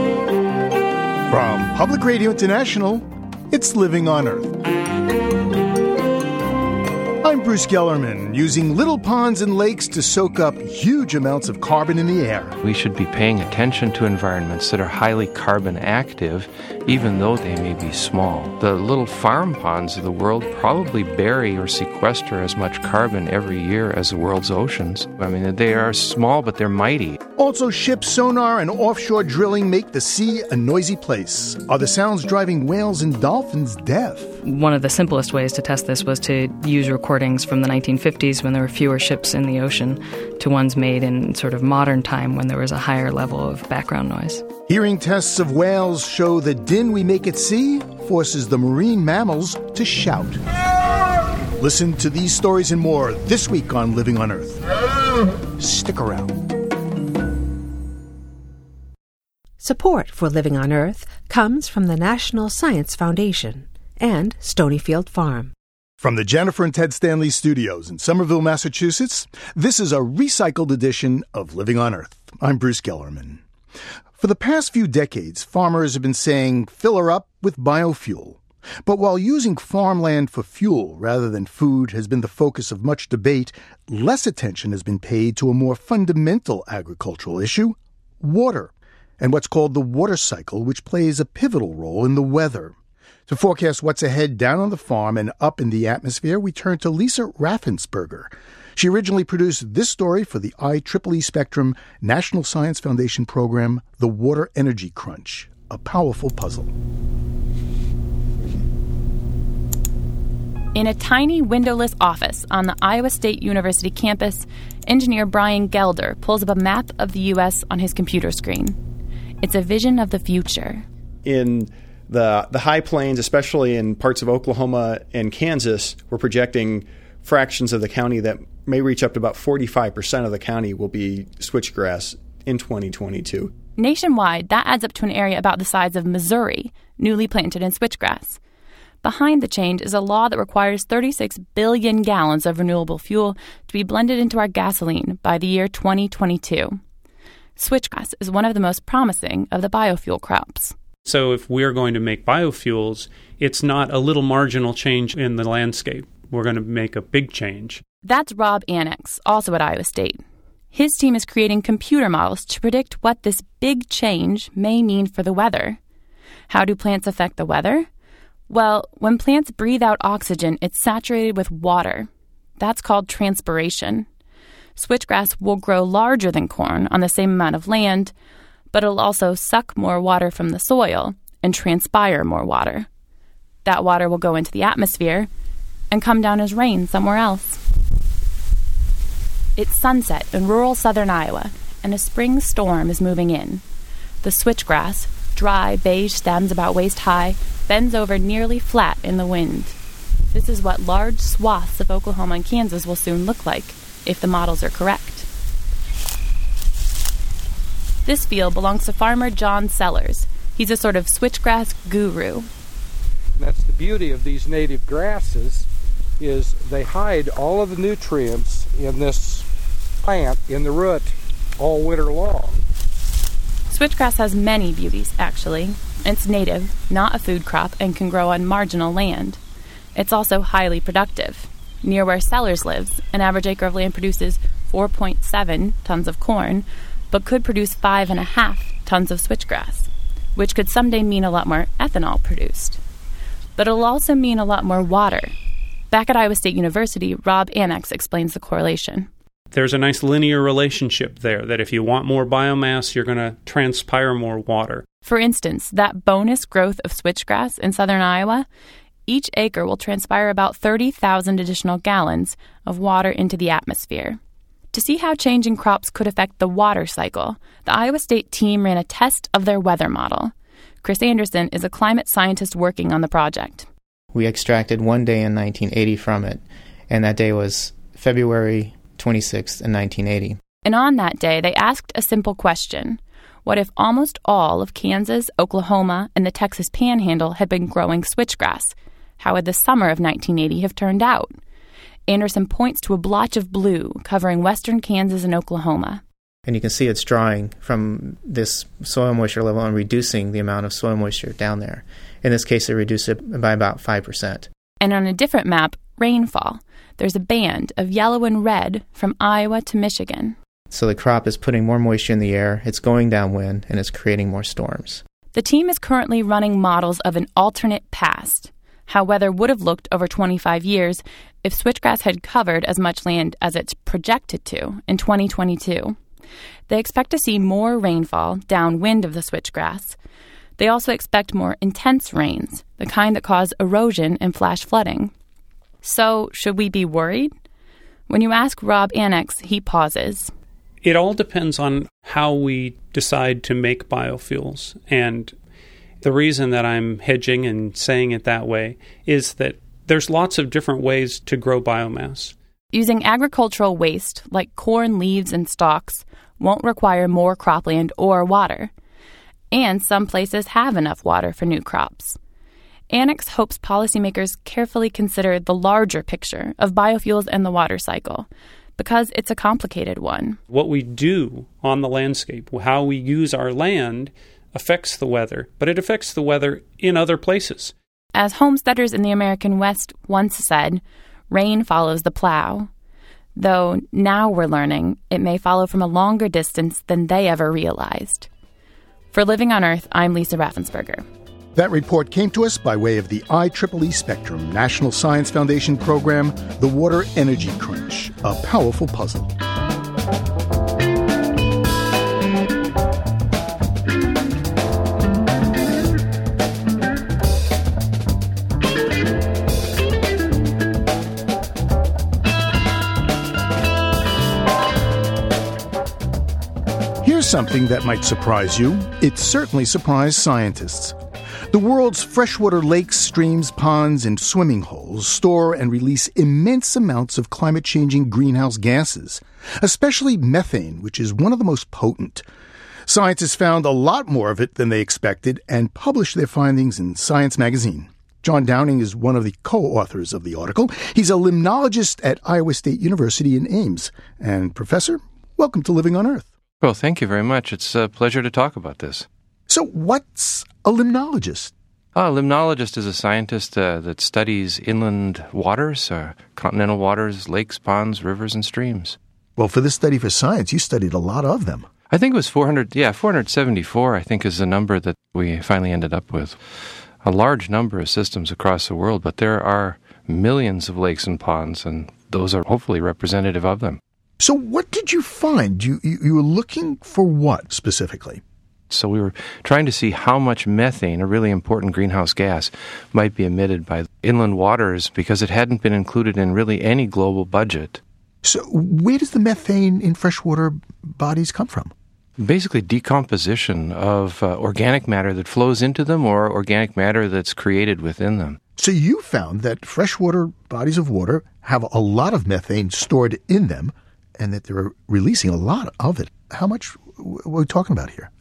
From Public Radio International, it's Living on Earth. I'm Bruce Gellerman, using little ponds and lakes to soak up huge amounts of carbon in the air. We should be paying attention to environments that are highly carbon active, even though they may be small. The little farm ponds of the world probably bury or sequester as much carbon every year as the world's oceans. I mean, they are small, but they're mighty. Also, ship sonar and offshore drilling make the sea a noisy place. Are the sounds driving whales and dolphins deaf? One of the simplest ways to test this was to use recordings from the 1950s when there were fewer ships in the ocean to ones made in sort of modern time when there was a higher level of background noise. Hearing tests of whales show the din we make at sea forces the marine mammals to shout. Listen to these stories and more this week on Living on Earth. Stick around. Support for Living on Earth comes from the National Science Foundation and Stonyfield Farm. From the Jennifer and Ted Stanley studios in Somerville, Massachusetts, this is a recycled edition of Living on Earth. I'm Bruce Gellerman. For the past few decades, farmers have been saying, fill her up with biofuel. But while using farmland for fuel rather than food has been the focus of much debate, less attention has been paid to a more fundamental agricultural issue water, and what's called the water cycle, which plays a pivotal role in the weather. To forecast what's ahead down on the farm and up in the atmosphere, we turn to Lisa Raffensperger. She originally produced this story for the IEEE Spectrum National Science Foundation program, The Water Energy Crunch, a powerful puzzle. In a tiny windowless office on the Iowa State University campus, engineer Brian Gelder pulls up a map of the U.S. on his computer screen. It's a vision of the future. In the, the high plains, especially in parts of Oklahoma and Kansas, we're projecting fractions of the county that may reach up to about 45% of the county will be switchgrass in 2022. Nationwide, that adds up to an area about the size of Missouri, newly planted in switchgrass. Behind the change is a law that requires 36 billion gallons of renewable fuel to be blended into our gasoline by the year 2022. Switchgrass is one of the most promising of the biofuel crops. So, if we're going to make biofuels, it's not a little marginal change in the landscape. We're going to make a big change. That's Rob Anex, also at Iowa State. His team is creating computer models to predict what this big change may mean for the weather. How do plants affect the weather? Well, when plants breathe out oxygen, it's saturated with water. That's called transpiration. Switchgrass will grow larger than corn on the same amount of land, but it'll also suck more water from the soil and transpire more water. That water will go into the atmosphere and come down as rain somewhere else. It's sunset in rural southern Iowa, and a spring storm is moving in. The switchgrass, dry beige stems about waist high, bends over nearly flat in the wind. This is what large swaths of Oklahoma and Kansas will soon look like, if the models are correct. This field belongs to farmer John Sellers. He's a sort of switchgrass guru. That's the beauty of these native grasses is they hide all of the nutrients in this plant in the root all winter long. Switchgrass has many beauties, actually. It's native, not a food crop, and can grow on marginal land. It's also highly productive. Near where Sellers lives, an average acre of land produces 4.7 tons of corn, but could produce 5.5 tons of switchgrass, which could someday mean a lot more ethanol produced. But it'll also mean a lot more water. Back at Iowa State University, Rob Anex explains the correlation there's a nice linear relationship there that if you want more biomass, you're going to transpire more water. For instance, that bonus growth of switchgrass in southern Iowa, each acre will transpire about 30,000 additional gallons of water into the atmosphere. To see how changing crops could affect the water cycle, the Iowa State team ran a test of their weather model. Chris Anderson is a climate scientist working on the project. We extracted one day in 1980 from it, and that day was February 26th in 1980. And on that day, they asked a simple question What if almost all of Kansas, Oklahoma, and the Texas panhandle had been growing switchgrass? How would the summer of 1980 have turned out? Anderson points to a blotch of blue covering western Kansas and Oklahoma. And you can see it's drawing from this soil moisture level and reducing the amount of soil moisture down there. In this case, it reduced it by about 5%. And on a different map, rainfall. There's a band of yellow and red from Iowa to Michigan. So the crop is putting more moisture in the air, it's going downwind, and it's creating more storms. The team is currently running models of an alternate past, how weather would have looked over 25 years if switchgrass had covered as much land as it's projected to in 2022. They expect to see more rainfall downwind of the switchgrass. They also expect more intense rains, the kind that cause erosion and flash flooding. So, should we be worried? When you ask Rob Anex, he pauses. It all depends on how we decide to make biofuels. And the reason that I'm hedging and saying it that way is that there's lots of different ways to grow biomass. Using agricultural waste, like corn leaves and stalks, won't require more cropland or water. And some places have enough water for new crops. Anex hopes policymakers carefully consider the larger picture of biofuels and the water cycle because it's a complicated one. What we do on the landscape, how we use our land, affects the weather, but it affects the weather in other places. As homesteaders in the American West once said, rain follows the plow. Though now we're learning it may follow from a longer distance than they ever realized. For Living on Earth, I'm Lisa Raffensperger. That report came to us by way of the IEEE Spectrum National Science Foundation program, The Water Energy Crunch, a powerful puzzle. Something that might surprise you. It certainly surprised scientists. The world's freshwater lakes, streams, ponds, and swimming holes store and release immense amounts of climate changing greenhouse gases, especially methane, which is one of the most potent. Scientists found a lot more of it than they expected and published their findings in Science magazine. John Downing is one of the co-authors of the article. He's a limnologist at Iowa State University in Ames. And Professor, welcome to Living on Earth. Well, thank you very much. It's a pleasure to talk about this. So, what's a limnologist? A limnologist is a scientist uh, that studies inland waters, uh, continental waters, lakes, ponds, rivers, and streams. Well, for this study for science, you studied a lot of them. I think it was 400, yeah, 474, I think is the number that we finally ended up with. A large number of systems across the world, but there are millions of lakes and ponds, and those are hopefully representative of them. So, what did you find? You, you, you were looking for what specifically? So we were trying to see how much methane, a really important greenhouse gas, might be emitted by inland waters because it hadn't been included in really any global budget. So where does the methane in freshwater bodies come from? Basically, decomposition of uh, organic matter that flows into them or organic matter that's created within them. So you found that freshwater bodies of water have a lot of methane stored in them and that they're releasing a lot of it. How much are we talking about here?